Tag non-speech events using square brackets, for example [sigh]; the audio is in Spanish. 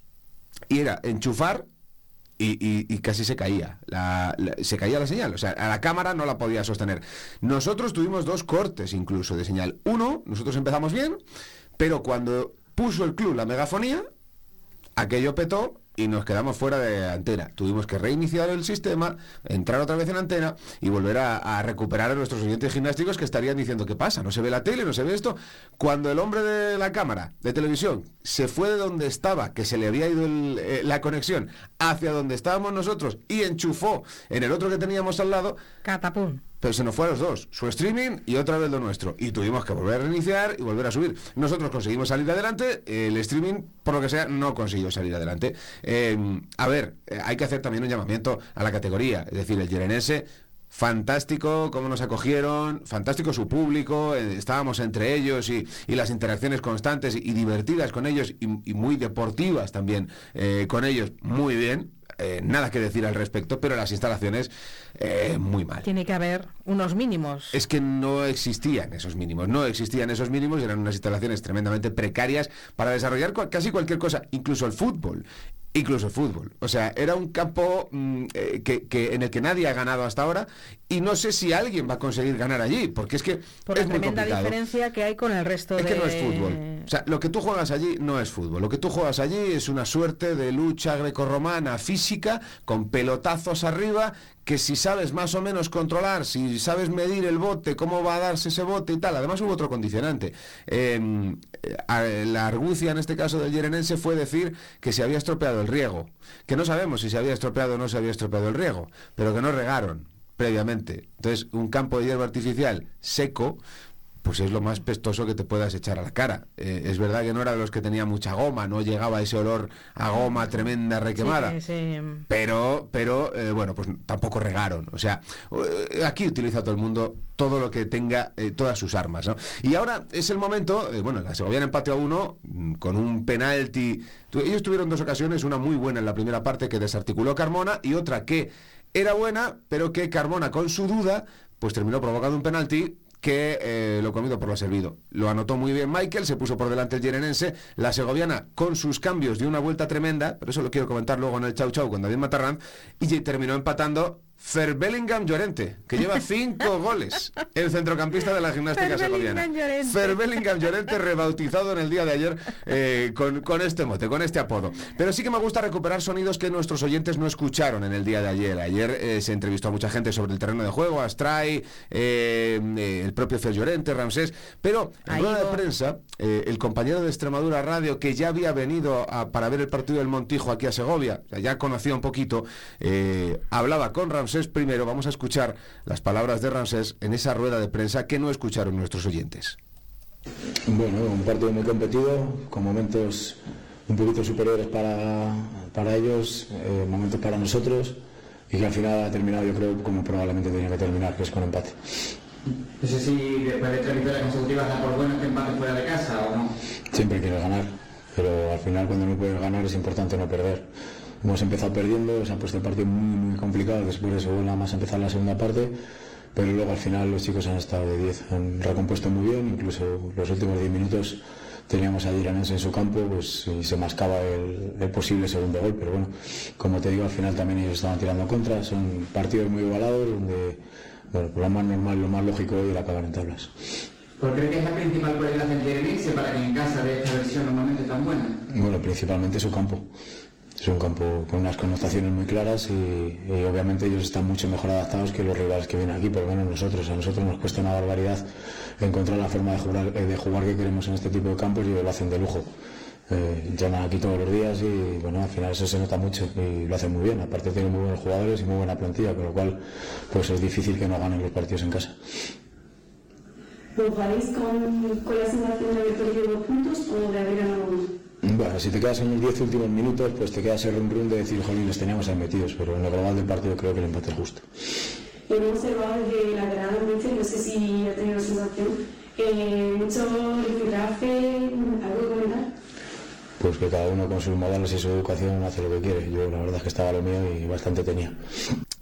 y era enchufar y, casi se caía. se caía la señal. O sea, a la cámara no la podía sostener. Nosotros tuvimos dos cortes incluso de señal. Uno, nosotros empezamos bien, pero cuando puso el club la megafonía, aquello petó y nos quedamos fuera de antena. Tuvimos que reiniciar el sistema, entrar otra vez en antena y volver a, recuperar a nuestros oyentes gimnásticos que estarían diciendo, ¿qué pasa? ¿No se ve la tele? ¿No se ve esto? Cuando el hombre de la cámara de televisión se fue de donde estaba, que se le había ido eh, la conexión, hacia donde estábamos nosotros y enchufó en el otro que teníamos al lado, catapum pero se nos fue a los dos, su streaming y otra vez lo nuestro. Y tuvimos que volver a reiniciar y volver a subir. Nosotros conseguimos salir adelante, el streaming, por lo que sea, no consiguió salir adelante. Em, a ver, eh, hay que hacer también un llamamiento a la categoría, es decir, el yerenense fantástico cómo nos acogieron, fantástico su público, eh, estábamos entre ellos y, las interacciones constantes y, divertidas con ellos y, muy deportivas también eh, con ellos, muy bien. Eh, nada que decir al respecto, pero las instalaciones eh, muy mal. Tiene que haber unos mínimos. Es que no existían esos mínimos, no existían esos mínimos, eran unas instalaciones tremendamente precarias para desarrollar casi cualquier cosa, incluso el fútbol. Incluso el fútbol. O sea, era un campo mm, eh, que, en el que nadie ha ganado hasta ahora y no sé si alguien va a conseguir ganar allí, porque es que Por es la tremenda diferencia que hay con el resto es de... que no es fútbol. O sea, lo que tú juegas allí no es fútbol. Lo que tú juegas allí es una suerte de lucha grecorromana física con pelotazos arriba que si sabes más o menos controlar, si sabes medir el bote, cómo va a darse ese bote y tal. Además hubo otro condicionante. Em, la argucia en este caso del yerenense fue decir que se había estropeado el riego. Que no sabemos si se había estropeado o no se había estropeado el riego, pero que no regaron previamente. Entonces, un campo de hierba artificial seco, pues es lo más pestoso que te puedas echar a la cara. Eh, es verdad que no era de los que tenía mucha goma, no llegaba ese olor a goma tremenda requemada. Pero, pero eh, bueno, pues tampoco regaron. O sea, eh, aquí utiliza todo el mundo todo lo que tenga, todas sus armas. ¿no? Y ahora es el momento, bueno, la Segoviana empate a uno mm, con un penalti. Ellos tuvieron dos ocasiones, una muy buena en la primera parte que desarticuló Carmona y otra que era buena, pero que Carmona con su duda pues terminó provocando un penalti que eh, lo comido por lo servido. Lo anotó muy bien Michael, se puso por delante el yerenense, la segoviana con sus cambios dio una vuelta tremenda, pero eso lo quiero comentar luego en el chau chau con David Matarrán, y terminó empatando Fer Bellingham Llorente, que lleva [laughs] cinco goles, el centrocampista de la gimnástica segoviana. Fer Bellingham Llorente, rebautizado en el día de ayer eh, con, este mote, con este apodo. Pero sí que me gusta recuperar sonidos que nuestros oyentes no escucharon en el día de ayer. Ayer eh, se entrevistó a mucha gente sobre el terreno de juego, Astray, eh, el propio Fer Llorente, Ramsés, pero en rueda de prensa, el compañero de Extremadura Radio, que ya había venido para ver el partido del Montijo aquí a Segovia, ya conocía un poquito, hablaba con Ramsés primero, vamos a escuchar las palabras de Ramsés en esa rueda de prensa que no escucharon nuestros oyentes. Bueno, un partido muy competido, con momentos un poquito superiores para, para ellos, eh, momentos para nosotros, y que al final ha terminado, yo creo, como probablemente tenía que terminar, que es con empate. No sé si después de tres victorias consecutivas da por bueno este empate fuera de casa o no. Siempre quieres ganar, pero al final cuando no puedes ganar es importante no perder hemos empezado perdiendo, se ha puesto el partido muy, muy complicado, después de eso nada más empezar la segunda parte, pero luego al final los chicos han estado de 10, han recompuesto muy bien, incluso los últimos 10 minutos teníamos a Giranense en su campo pues, y se mascaba el, posible segundo gol, pero bueno, como te digo, al final también ellos estaban tirando contra, son partidos muy igualados donde, bueno, lo más normal, lo más lógico es acabar en tablas. ¿Por qué es la principal cualidad del Yerenense para que en casa de esta versión normalmente tan buena? Bueno, principalmente su campo es un campo con unas connotaciones muy claras y, obviamente ellos están mucho mejor adaptados que los rivales que vienen aquí, pero bueno, nosotros, a nosotros nos cuesta una barbaridad encontrar la forma de jugar, de jugar que queremos en este tipo de campos y lo hacen de lujo. Eh, llaman aquí todos los días y bueno, al final eso se nota mucho y lo hacen muy bien. Aparte tienen muy buenos jugadores y muy buena plantilla, con lo cual pues es difícil que no ganen los partidos en casa. ¿Lo con, con la sensación de haber perdido puntos o de haber ganado bueno, si te quedas en los 10 últimos minutos, pues te quedas el run run de decir, jolín, los teníamos ahí metidos, pero en lo global del partido creo que el empate es justo. Hemos observado desde la grada no sé si ha tenido sensación, eh, mucho rifirrafe, algo que comentar. Pues que cada uno con sus modales y su educación hace lo que quiere. Yo la verdad es que estaba lo mío y bastante tenía.